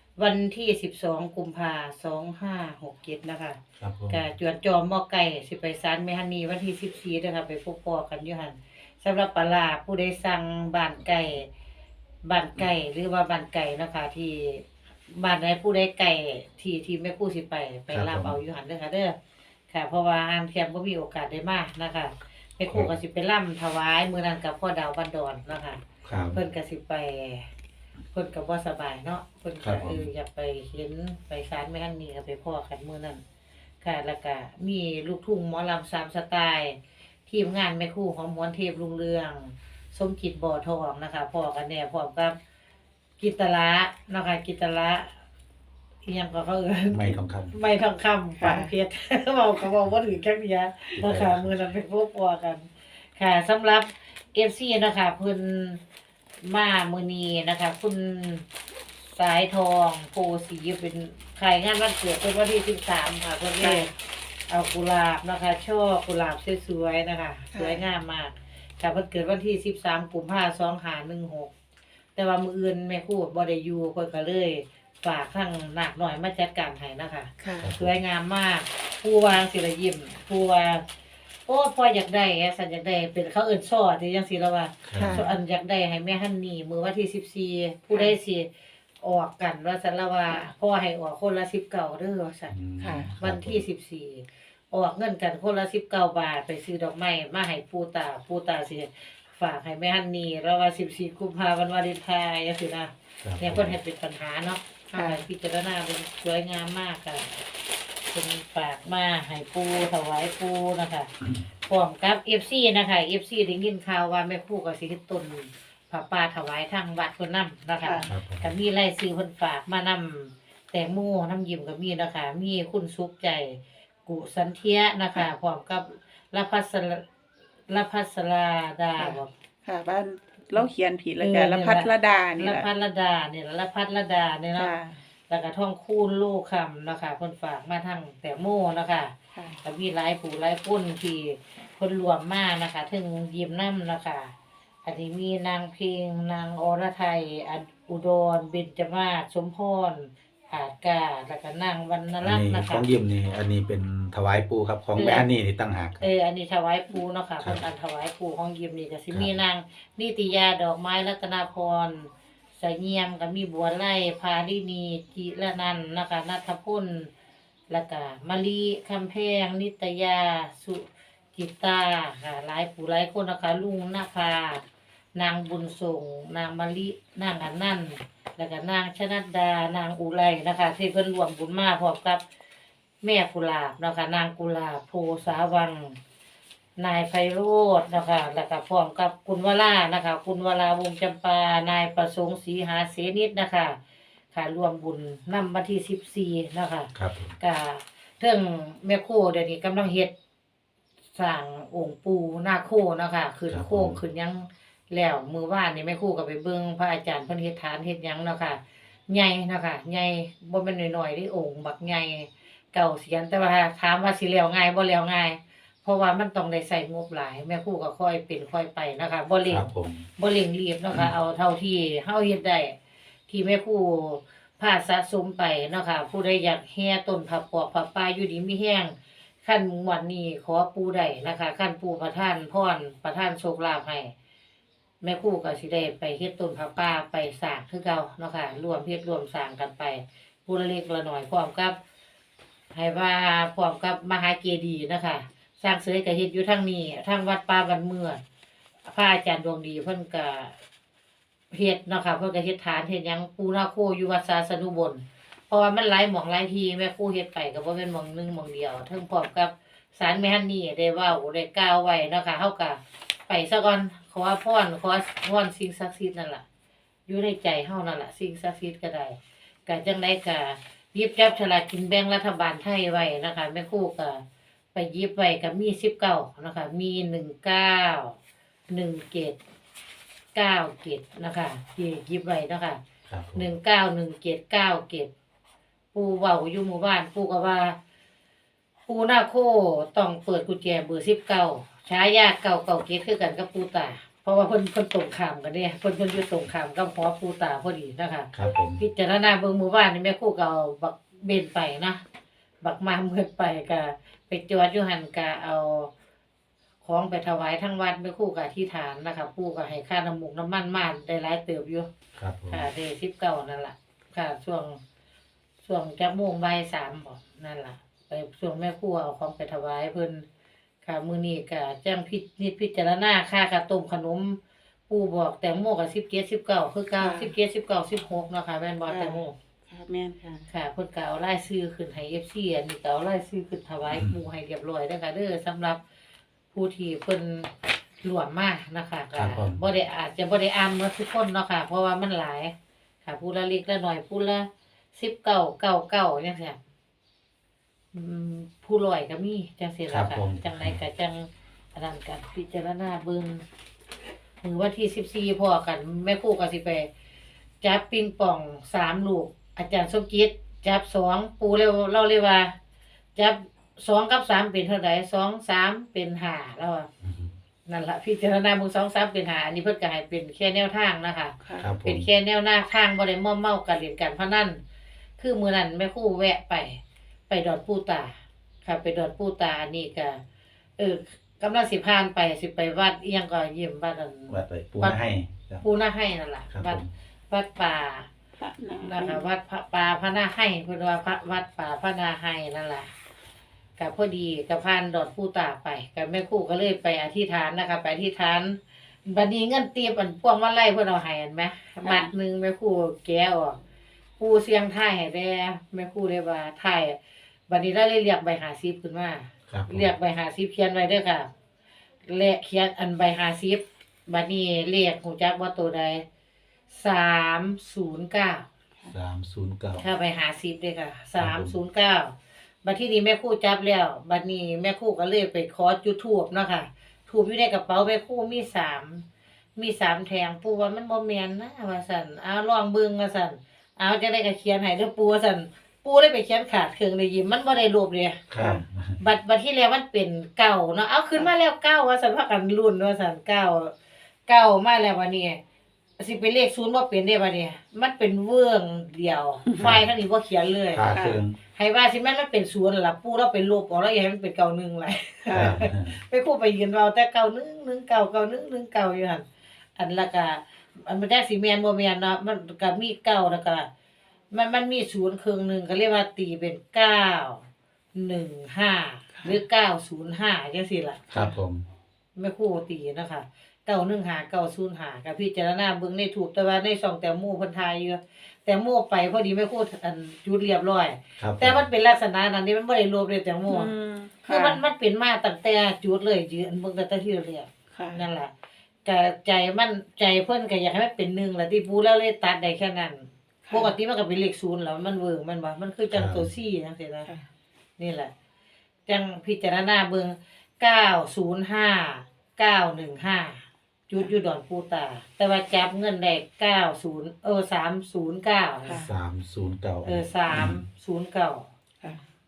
วันที่12กุมภา2567นะคะครับผม ก็จวนจอมหม้อไก่สิไปศาลแม่ฮันนี่วันที่14นะคะไปพบปอกันอยู่หั่นสำหรับปลาร้าผู้ใดสั่งบ้านไก่บ้านไก่หรือว่าบ้านไก่นะคะที่บ้านใดผู้ใดไก่ที่ที่แม่ครู่สิไปไปรับเอาอยู่หั่นเด้อค่ะเด้อค่ะ เพราะว่าอานเทียมบ่มีโอกาสได้มานะคะแม่ครู่ก็สิไปร่ำถวายมื้อนั้นกับพ่อดาวบันดอนนะคะ ครับ เพิ่นก็สิไป เพิ่นก็บ่สบายเนาะเพิ่นครัก็บผม เอออยากไปเห็นไปศาลแม่ฮันนี่ก็ไปพ้อกันมื้อนั้นค่ะแล้วก็มีลูกทุ่งหมอลำสามสไตล์ทีมงานแม่ครู่ของมวนเทพลุงเรือง สมจิตบ่อทองนะคะพ้อกันแน่พร้อมกับกิตละนะคะกิตละอีหยังก็เขาเอิ้น ไม่ทองคำ ไม่ทองคำฝังเพชรเว้าเขาบอกว่าถึงแค่เนี้ยนะคะมื้อนั้นไปพบปอกัน ค่ะสำหรับ FC นะคะเพิ่นมามื้อนี้นะคะ คุณสายทองโพสีเป็นใครงานวันเกิดเป็นวันที่13ค่ะเพิ่นเลยเอากุหลาบนะคะช่อกุหลาบสวยๆนะคะ สวยงามมากค่ะเพิ่นเกิดวันที่13กุมภาพันธ์2516แต่ว่ามื้ออื่นแม่ครูบ่ได้อยู่เพิ่นก็เลยฝากข้างหนักหน่อยมาจัดการให้นะคะค่ะสวยงามมากผู้วางศิลยิ้มผู้ว่า โอ้พ่ออยากได้แฮะสันอยากได้เป็นเขาเอิ้นซอที่จังซี่แล้วว่าครับค่ะอันอยากได้ให้แม่ฮันนี่มื้อวันที่14ผู้ใดสิออกกันว่าซั่นละว่าพ่อให้ออกคนละ19เด้อว่าซั่นอืมค่ะ วันที่14ออกเงินกันคนละ19บาท ไปซื้อดอกไม้มาให้ปู่ตาปู่ตาสิฝากให้แม่ฮันนี่แล้วว่า14กุมภาพันธ์วันวาเลนไทน์จังซี่นะครับเนี่ยเพิ่นให้เป็นปัญหาเนาะค่ะให้พิจารณาเป็นสวยงามมากค่ะ เป็นฝากมาให้ปูถวายปูนะคะพร้อมกับเอฟซีนะคะเอฟซีได้ยินข่าวว่าแม่ครู่กับสิเฮ็ดต้นผ้าป่าถวายทางวัดเพิ่นนำนะคะค่ะครับผมก็มีรายชื่อเพิ่นฝากมานำแตงโมน้ำยิ้มก็มีนะคะ มีคุณสุขใจกุสันเทียนะคะพร้อมกับละพัสลละพัสลาดาบอกค่ะ บ้านเราเขียนผิดแล้วเอจ้ะอละพัทรดานี่ละแหละพัสลดาเนี่ยละพัสลดาเนี่ยเนาะ ค่ะ แล้วก็ท่องคูณลูกคำนะคะเพิ่นฝากมาทางแต่โมนะคะค่ะก็มีหลายผู้หลายคนที่เพิ่นรวมมานะคะถึงยิ้มน้ำนะคะอันนี้มีนางเพลงนางอรไทยอันอุดรเบญจมาศสมพรอาจกาแล้วก็นางวรรณอันรัตน์นี้นะขคะ องยิมนี่อันนี้เป็นถวายปูครับของเออแม่อันนี่นี่ตั้งหากครับเอออันนี้ถวายปูเนาะค่ะครับเพิ่นอันถวายปูของยิมนี่ก็สิครับมีนางนิตยาดอกไม้รัตนาพร สายเงียมก็มีบัวไล่พาลินีจิระนันนะคะนัทพลแล้วก็มะลิคำแพง นิตยา สุจิตาค่ะหลายผู้หลายคนนะคะลุงนาภานางบุญส่ง นางมะลินางอันนั่นต์แล้วก็นางชนัดดา นางอุไรนะคะที่เพิ่นรวมบุญมาพร้อมกับ แม่กุหลาบนะคะนางกุหลาบโพสาวัง นายไพโรธนะคะแล้วก็พร้อมกับคุณวรานะคะ คุณวราวงศ์จำปา นายประสงค์ศรีหาเสนิดนะคะ ค่ะรวมบุญนำวันที่สิบสี่นะคะครับผมกะเทิงแม่โคเดี๋ยวนี้กำลังเฮ็ดสร้างองค์ปู่นาคโคนะคะขึ้นโค้งขึ้นหยังแล้วมือว่านนี่แม่ครูก็ไปเบิ่งพระอาจารย์เพิ่นเฮ็ดฐานเฮ็ดหยังเนาะค่ะใหญ่เนาะค่ะใหญ่บ่แม่นน้อยๆเด้องค์บักใหญ่เก่าเสียนแต่ว่าถามว่าสิแล้วง่ายบ่แล้วง่าย เพราะว่ามันต้องได้ใส่งบหลาย แม่ครูก็ค่อยเป็นค่อยไปนะคะบ่เร่คงรับผมบ่เร่งรีบเนาะค่ะเอาเท่าที่เฮาเฮ็ดได้ที่แม่ครูพาสะสมไปเนาะค่ะผู้ใดอยากแห่ต้นผักปอกผักปลาอยู่ดีมีแห้งขั้นงวดนี้ขอปูได้นะคะขั้นปูประทานพรประทานโชคลาภให้แม่ครูก็สิได้ไปเฮ็ดต้นผักปลาไปสร้างคือเก่าเนาะค่ะรวมเฮ็ดรวมสร้างกันไปผู้ละเล็กละน้อยพร้อมกับให้ว่าพร้อมกับมหาเจดีย์นะคะ สร้างเสยก็เฮ็ดอยู่ทางนี้ทางวัดป่าบันเมืองพระอาจารย์ดวงดีเพิ่นก็เฮ็ดเนาะค่ะเพิ่นก็เฮ็ดฐานเฮ็ดหยังปูนาโคอยู่วัดสาสนุบลเพราะว่ามันหลายหม่องหลายที่แม่ครูเฮ็ดไปก็บ่แม่นหม่องหนึงหม่องเดียวเทั้งพร้อมกับสารแม่ฮันนี่ได้ว้าได้กล่าวไว้เนาะค่ะเฮาก็ไปซะก่อนขอพรขอพรสิ่งศักดิ์สิทธิ์นั่นล่ะอยู่ในใจเฮานั่นล่ะสิ่งศักดิ์สิทธิ์ก็ได้ก็จังไดก็หยิบจับฉลากกินแบ่งรัฐบาลไทยไว้นะคะแม่ครูก็ ไปหยิบไว้กับมีสิบเก้านะคะ มีหนึ่งเก้าหนึ่งเกตเก้าเกตนะคะที่หยิบไว้เนาะคะครับผมหนึ่งเก้าหนึ่งเกตเก้าเกตปูเว้าอยู่หมู่บ้านปูก็ว่า ปูหน้าโคต้องเปิดกุญแจเบอร์สิบเก้าฉายาเก่าเก่าเกตคือกันกับปูตาราะว่าเพิ่นเพิ่นตรงข้ามกันเนี่ยเพิ่นเพิ่นอยู่ตรงข้ามกับหอปูตาพอดีนะคะ ครับผมพิจารณาเบิ่งหมู่บ้านนี่แม่ครูก็เอาบักเบนไปนะ บักมาเมือดไปก็ ไปจอดอยู่หั่นก็เอาของไปถวายทั้งวัดแม่ครูก็อธิษฐานนะคะปู่ก็ให้ค่าน้ำมูกน้ำมันมาได้หลายเติบอยู่ครับผมค่ะได้19นั่นล่ะค่ะช่วงช่วงจักโมงบ่ายสามบ่นั่นล่ะไปช่วงแม่ครูเอาของไปถวายเพิ่นค่ะมื้อนี้ก็แจ้งพินิจพิจารณาค่ากระต้มขนมปู่บอกแตงโมก็17 19คือเก้า17 19 16เนาะค่ะแม่นบ่แตงโม ค่ะแม่นค่ะ ค่ะเพิ่นก็เอารายชื่อขึ้นให้ FC อันนี้ก็เอารายชื่อขึ้นถวายปู่ให้เรียบร้อยเด้อค่ะเด้อสำหรับผู้ที่เพิ่นรวมมานะคะก็บ่ได้อาจจะบ่ได้อ่านหมดทุกคนเนาะค่ะ เพราะว่ามันหลาย ค่ะผู้ละเล็กละน้อยผู้ละ19 99จังซี่อืมผู้ร้อยก็มีจังซี่ล่ะค่ะจังไดก็จังอันนั้นก็พิจารณาเบิ่ง มือวันที่14พอกันแม่ครูก็สิไปจับปิงป่องสามลูก อาจารย์สมกิจจับสองปูเร็วเราเลยว่า จับสองกับสามเป็นเท่าไหร่สองสามเป็นห้าแล้วอะอืมนั่นละพิจารณามึงสองสามเป็นห้าอันนี้เพิ่นก็ให้เป็นแค่แนวทางนะคะ ค่ะ ครับผเป็นมแค่แนวหน้าทางบ่ได้ม่อมเมากันเล่นกันพนันคือมื้อนั้นแม่ครู่แวะไป ไปดอนปูตา ค่ะ ไปดอนปูตาอันนี้ก็เออกำลังสิพานไปสิไปวัดอีหยังก็เยี่ยมวัดอัน วัดไปปูมาให้ครับ ปูนาให้นั่นล่ะครับวัดผม วัดป่า พระนานะคะวัดพระป่าพระนาให้เพิ่นว่าพระวัดป่าพระนาให้นั่นแหละกับพอดีกับพานดอดผู้ตาไปกับแม่ครู่ก็เลยไปอธิษฐานนะคะ ไปอธิษฐานบัดนี้เงินเตรียมอันพวงมาไล่เพิ่นเอาให้อันไหมบัตรหนึงแม่ครู่แก้ออกปูเสียงไทายให้แด่แม่ครู่เลยว่าไทายบัดนี้เราเลยเรียกใบ50ขึ้นมา ครับผมเรียกใบ50เขียนไว้เด้อค่ะเลขเขียนอันใบ50บัดนี้เลขฮู้จักว่าตัวใด 309สามศูนย์เก้า ถ้าไปหาซิปเลยค่ะสามศูนย์เก้าบัดที่นี้แม่ครู่จับแล้ว บัดนี้แม่ครู่ก็เลยไปขอจุดทูบเนาะค่ะทูบอยู่ในกระเป๋าแม่ครู่มีสามมีสามแทงปูว่ามันบ่แม่นนะว่าสั่นเอาลองเบิ่งว่าสั่นเอาจะได้ก็เขียนให้เด้อปูว่าสั่นปูได้ไปเขียนขาดเครื่องเลยยิ้มมันบ่ได้รูปเลยครับ บัดบัดที่แล้วมันเป็นเก่าเนาะเอาขึ้นมาแล้วเก้าว่าสั่นพากันรุ่นว่าสั่นเก้าเก้ามาแล้ววันนี้ สิเป็นเลขศูนย์บ่เป็นเด้บัดนี้มันเป็นเบื้องเดียว ไฟทั้งนี้บ่เขียนเลยขาเครื่องให้ว่าสิแม่นมันเป็นศูนย์ล่ะปู่เราเป็นลบออกแล้วอย่าให้มันเป็นเก่าหนึ่งเลยคค่ะรับไปครู่ไปยืนเราแต่เก่าหนึ่งหนึ่งเก่าเก่าหนึ่งหนึ่งเก่าอยู่หั่นอันละก็อันมันได้สิแม่นบ่แม่นเนาะมันก็มีเก้าแล้วก็มันมันมีศูนย์ครึ่งหนึงก็เรียกว่าตีเป็นเก้าหนึ่งห้าหรือเก้าศูนย์ห้าจังซี่ล่ะครับผม ไม่ครู่ตีนะคะ เก้าหนึ่งหาเก้าศูนย์หากับพิจารณาเบิ่งในถูกแต่ว่าในสองแต่หมู่เพิ่นทายอยู่แต่หมู่ไปพอดีไม่ครู่อันจุดเรียบร้อย ครับแต่มันเป็นลักษณะนั้นนี่มันบ่ได้รวบเลยแต่หมู่อืมคือมันมันเป็นมาตั้งแต่จุดเลยยืนเบิ่งแต่ที่เรียบค่ะนั่นแหละก็ใจมันใจเพิ่นก็อยากให้มันเป็นหนึ่งแหละที่ปูแล้วเลยตัดได้แค่นั้นปกติมันก็เป็นเลขศูนย์แล้วมันเวิร์กมันบ่มันคือจังตัวซี่จังซี่นะค่ะนี่แหละ จังพิจารณาเบิ่งเก้าศูนย์ห้าเก้าหนึ่งห้า จุดอยู่ดอนปูตา แต่ว่าจับเงินได้เก้าศูนย์เออสามศูนย์เก้าสามศูนย์เก้าเออสามศูนย์เก้าค่ะ